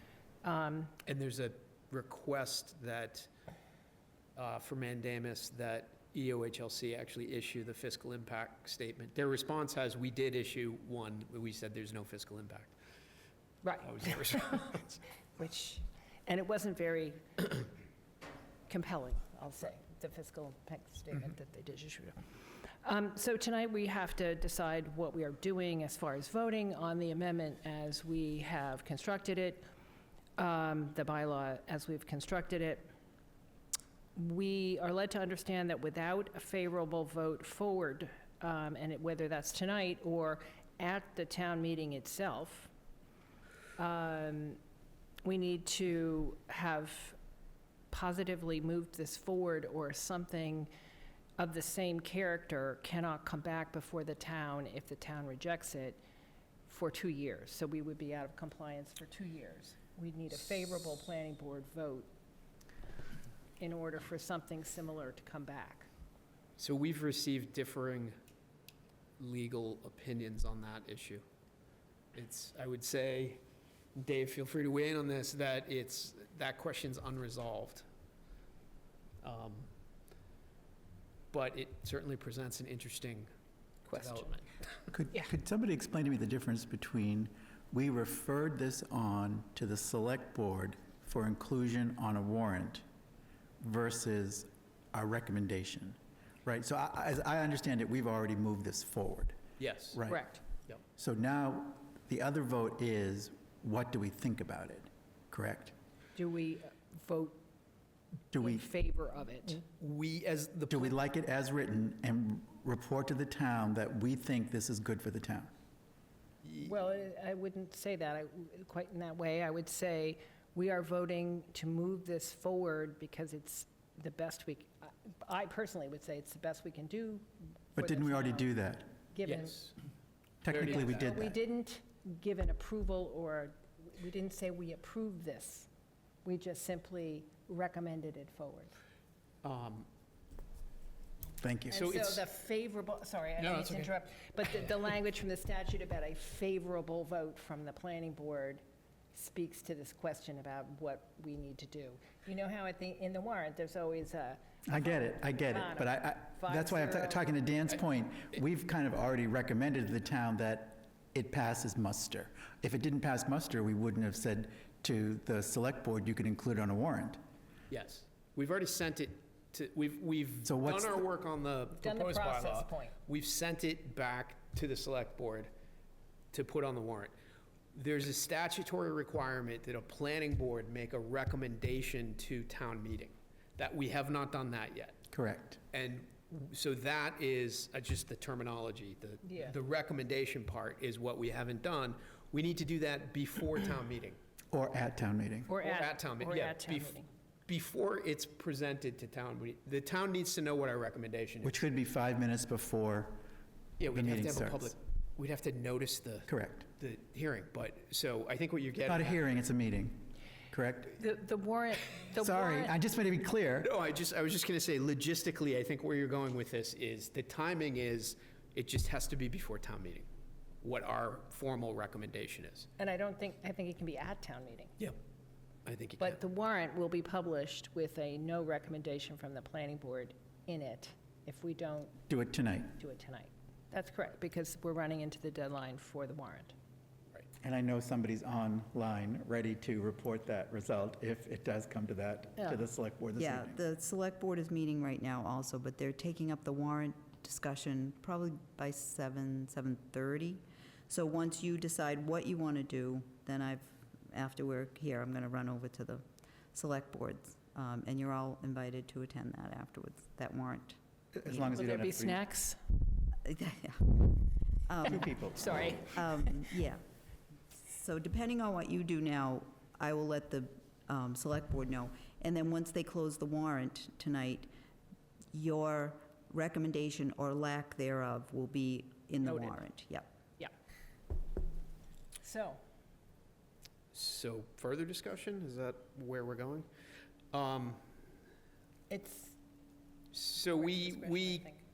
And there's a request that, uh, for mandamus, that E EOHLC actually issue the fiscal impact statement. Their response has, we did issue one, but we said there's no fiscal impact. Right. That was their response. Which, and it wasn't very compelling, I'll say, the fiscal impact statement that they did issue. Um, So tonight, we have to decide what we are doing as far as voting on the amendment as we have constructed it, um, the bylaw as we've constructed it. We are led to understand that without a favorable vote forward, um, and it- whether that's tonight or at the town meeting itself, um, we need to have positively moved this forward or something of the same character cannot come back before the town if the town rejects it for two years. So we would be out of compliance for two years. We'd need a favorable planning board vote in order for something similar to come back. So we've received differing legal opinions on that issue. It's, I would say, Dave, feel free to weigh in on this, that it's, that question's unresolved. Um, But it certainly presents an interesting development. Could, Yeah. could somebody explain to me the difference between, we referred this on to the select board for inclusion on a warrant versus our recommendation, right? So I- I- as I understand it, we've already moved this forward, Yes. right? Correct. So now, the other vote is, what do we think about it, correct? Do we vote Do in we, favor of it? We, as the. do we like it as written and report to the town that we think this is good for the town? Well, I- I wouldn't say that I- quite in that way. I would say we are voting to move this forward because it's the best we, c- I I personally would say it's the best we can do. for But the didn't we already town, do that? Given, Yes. already Technically, we did did we that. didn't give an approval or, we didn't say we approve this. We just simply recommended it forward. Um, Thank you. And So so it's- the favorable, sorry, I No, didn't mean that's to okay. interrupt, but the, the language from the statute about a favorable vote from the planning board speaks to this question about what we need to do. You know how at the, in the warrant, there's always a, I get it, I get it, but I, I, Five that's why I'm zero. ta- talking to Dan's point, we've kind of already recommended to the town that it passes muster. If it didn't pass muster, we wouldn't have said to the select board, you could include it on a warrant. Yes. We've already sent it to, we've, we've So done what's our the- work on the Done the proposed bylaw. process point. We've sent it back to the select board to put on the warrant. There's a statutory requirement that a planning board make a recommendation to town meeting, that we have not done that yet. Correct. And so that is uh, just the terminology, the, Yeah. the recommendation part is what we haven't done. We need to do that before town meeting. Or at town meeting. or Or at town, meeting. or yeah. at town bef- meeting. Before it's presented to town, we- the town needs to know what our recommendation is. Which could be five minutes before, Yeah, the we'd have meeting to have a starts. public, we'd have to notice the, correct. the hearing, but, so I think what you're getting. Not a at- hearing, it's a meeting, correct? The, the warrant, the warrant. Sorry, I just made it be clear. No, I just, I was just gonna say, logistically, I think where you're going with this is, the timing is, it just has to be before town meeting, what our formal recommendation is. And I don't think, I think it can be at town meeting. Yep. I think it can. But the warrant will be published with a no recommendation from the planning board in it if we don't Do it tonight. do it tonight. That's correct, because we're running into the deadline for the warrant. And I know somebody's online, ready to report that result if it does come to that, Yeah. to the select board this Yeah, evening. the select board is meeting right now also, but they're taking up the warrant discussion probably by seven, seven-thirty. So once you decide what you want to do, then I've, after we're here, I'm going to run over to the select boards. um, And you're all invited to attend that afterwards, that warrant. As long as Will we there don't be have three. snacks? Two people. Sorry. Um, Yeah. So depending on what you do now, I will let the um, Select Board know. And then once they close the warrant tonight, your recommendation or lack thereof will be in the Noted. warrant. Yep. So, So further discussion, is that where we're going? Um, it's. So we, we,